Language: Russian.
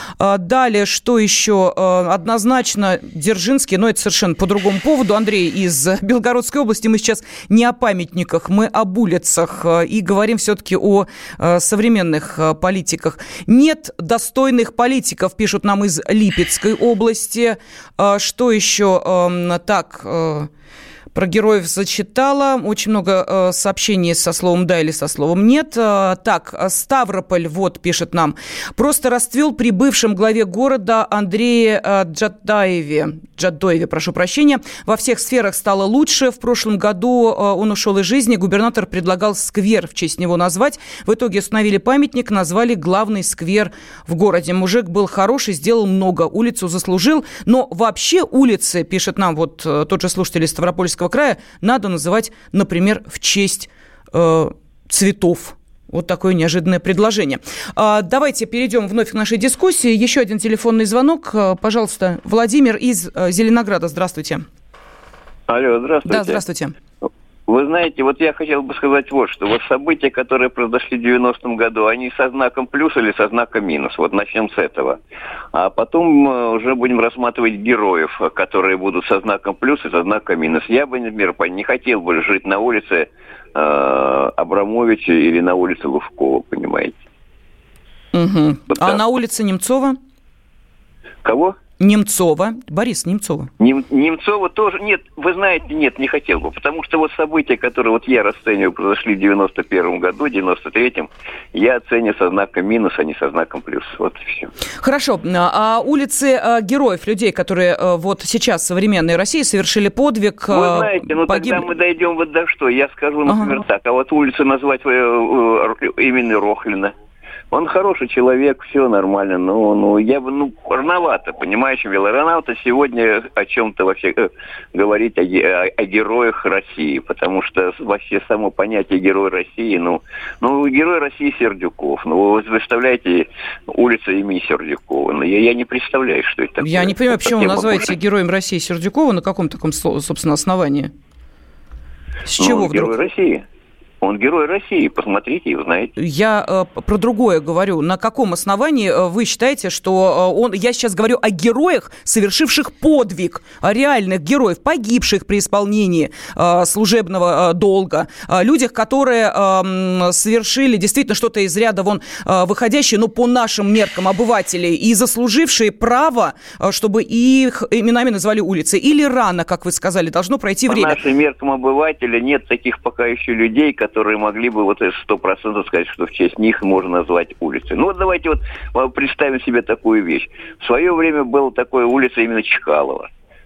А, далее, что еще? А, однозначно Дзержинский, но это совершенно по другому поводу. Андрей из Белгородской области. Мы сейчас не о памятниках, мы об улицах а, и говорим все-таки о современных политиках. Нет достойных политиков, пишут нам из Липецкой области. Что еще? Так, про героев зачитала. Очень много э, сообщений со словом «да» или со словом «нет». Э, так, Ставрополь, вот, пишет нам. Просто расцвел при бывшем главе города Андрее э, Джадаеве. Джадоеве, прошу прощения. Во всех сферах стало лучше. В прошлом году он ушел из жизни. Губернатор предлагал сквер в честь него назвать. В итоге установили памятник, назвали главный сквер в городе. Мужик был хороший, сделал много. Улицу заслужил. Но вообще улицы, пишет нам вот тот же слушатель из Ставропольского Ставропольского края надо называть, например, в честь э, цветов. Вот такое неожиданное предложение. А, давайте перейдем вновь к нашей дискуссии. Еще один телефонный звонок. Э, пожалуйста, Владимир из э, Зеленограда. Здравствуйте. Алло, здравствуйте. Да, здравствуйте. Вы знаете, вот я хотел бы сказать вот что. Вот события, которые произошли в 90-м году, они со знаком плюс или со знаком минус? Вот начнем с этого. А потом э, уже будем рассматривать героев, которые будут со знаком плюс и со знаком минус. Я бы, например, не хотел бы жить на улице э, Абрамовича или на улице Лужкова, понимаете? Угу. Вот а так. на улице Немцова? Кого? Немцова, Борис Немцова. Нем, Немцова тоже, нет, вы знаете, нет, не хотел бы, потому что вот события, которые вот я расцениваю, произошли в 91 году, 93-м, я оцениваю со знаком минус, а не со знаком плюс. Вот и все. Хорошо. А улицы а, героев, людей, которые а, вот сейчас в современной России совершили подвиг, Вы а, знаете, ну погиб... тогда мы дойдем вот до что. Я скажу, например, ага. так, а вот улицу назвать э, э, имени Рохлина – он хороший человек, все нормально, но ну, я бы, ну, рановато, понимаешь, Вилла, рановато сегодня о чем-то вообще э, говорить о, о, о героях России, потому что вообще само понятие герой России, ну, ну, герой России Сердюков, ну, вы представляете улица имени Сердюкова, ну, я, я не представляю, что это такое. Я не понимаю, почему вы называете героем России Сердюкова, на каком таком, собственно, основании? С чего ну, вдруг? Герой России. Он герой России, посмотрите и узнаете. Я э, про другое говорю. На каком основании э, вы считаете, что э, он... Я сейчас говорю о героях, совершивших подвиг, о реальных героев, погибших при исполнении э, служебного э, долга, о людях, которые э, совершили действительно что-то из ряда вон э, выходящее, ну, по нашим меркам обывателей, и заслужившие право, э, чтобы их именами назвали улицы. Или рано, как вы сказали, должно пройти по время. По нашим меркам обывателя нет таких пока еще людей, которые которые могли бы вот сто процентов сказать, что в честь них можно назвать улицей. Ну вот давайте вот представим себе такую вещь. В свое время была такая улица именно Чкалова.